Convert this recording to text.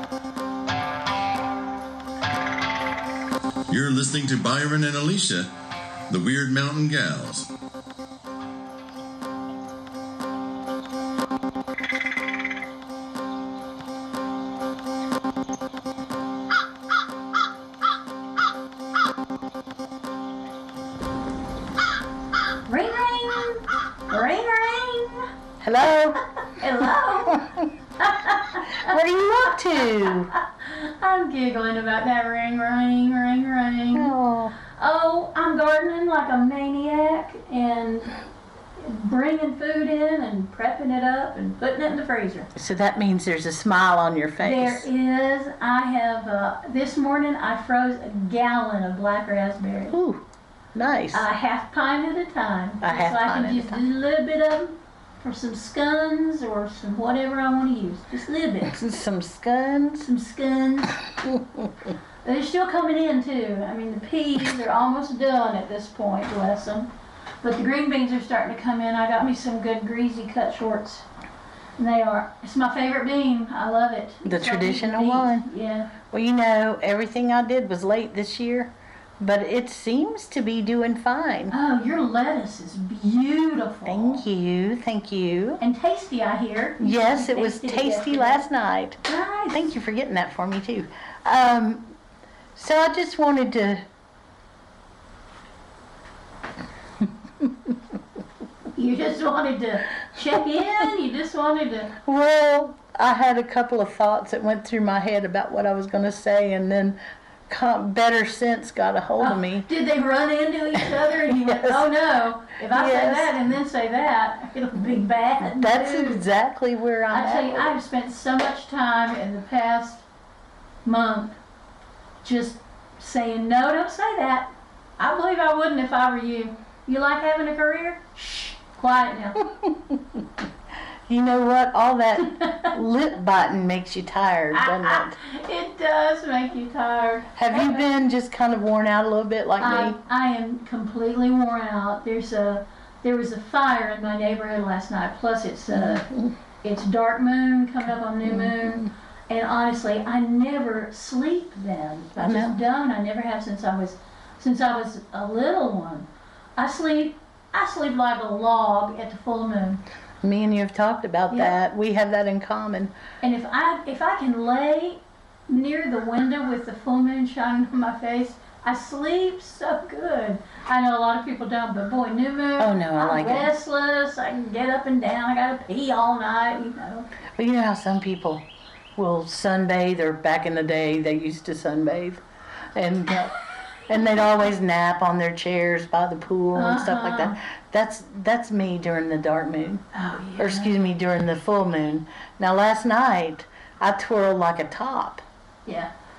You're listening to Byron and Alicia, the Weird Mountain Gals. Ring ring, ring ring. Hello? Hello. What are you up to? I'm giggling about that ring ring, ring ring. Oh, Oh, I'm gardening like a maniac and bringing food in and prepping it up and putting it in the freezer. so that means there's a smile on your There face. is. I have. Uh, this morning I froze a gallon of black raspberry. Ooh, nice. A half pint at a time. A half so I pint can at a use time. a little bit of 'em for some scones or some whatever I want to use. Just a little bit. Some scones. some scones. They're still coming in too. I mean, the peas are almost done at this point, bless them. But the green beans are starting to come in. I got me some good greasy cut shorts. And they are. It's my favorite bean. I love it. The It's so easy to traditional eat. one. Yeah. Well, you know, everything I did was late this year, but it seems to be doing fine. Oh, your lettuce is beautiful. Thank you. Thank you. And tasty, I hear. Yes, it was tasty last night. Nice. Thank you for getting that for me, too. Um, so I just wanted to. You just wanted to check in. You just wanted to. Well, I had a couple of thoughts that went through my head about what I was going to say, and then com- better sense got a hold of me. Oh, Did they run into each other and you went, Yes. oh no, if I Yes. say that and then say that, it'll be bad. That's news." exactly where I'm I tell you, at. I've spent so much time in the past month just saying, no, don't say that. I believe I wouldn't if I were you. You like having a career? Shh, quiet now. You know what? All that lip biting makes you tired, Ah, doesn't it? it does make you tired. Have you been just kind of worn out a little bit like I, me? I am completely worn out. There's a there was a fire in my neighborhood last night. Plus, it's uh, it's dark moon coming up on Mm-hmm. new moon, and honestly, I never sleep then. I, I know. just don't. I never have since I was since I was a little one. I sleep I sleep like a log at the full moon. Me and you have talked about Yeah. that. We have that in common. And if I if I can lay near the window with the full moon shining on my face, I sleep so good. I know a lot of people don't, but boy, new moon. Oh, no, I I'm like it. restless. I can get up and down. I gotta pee all night. You know. But you know how some people will sunbathe, or back in the day they used to sunbathe, and uh, and they'd always nap on their chairs by the pool and stuff like that. That's that's me during the dark moon, Uh-huh. Oh or excuse me, during the full moon. Now last night I twirled like a top, yeah.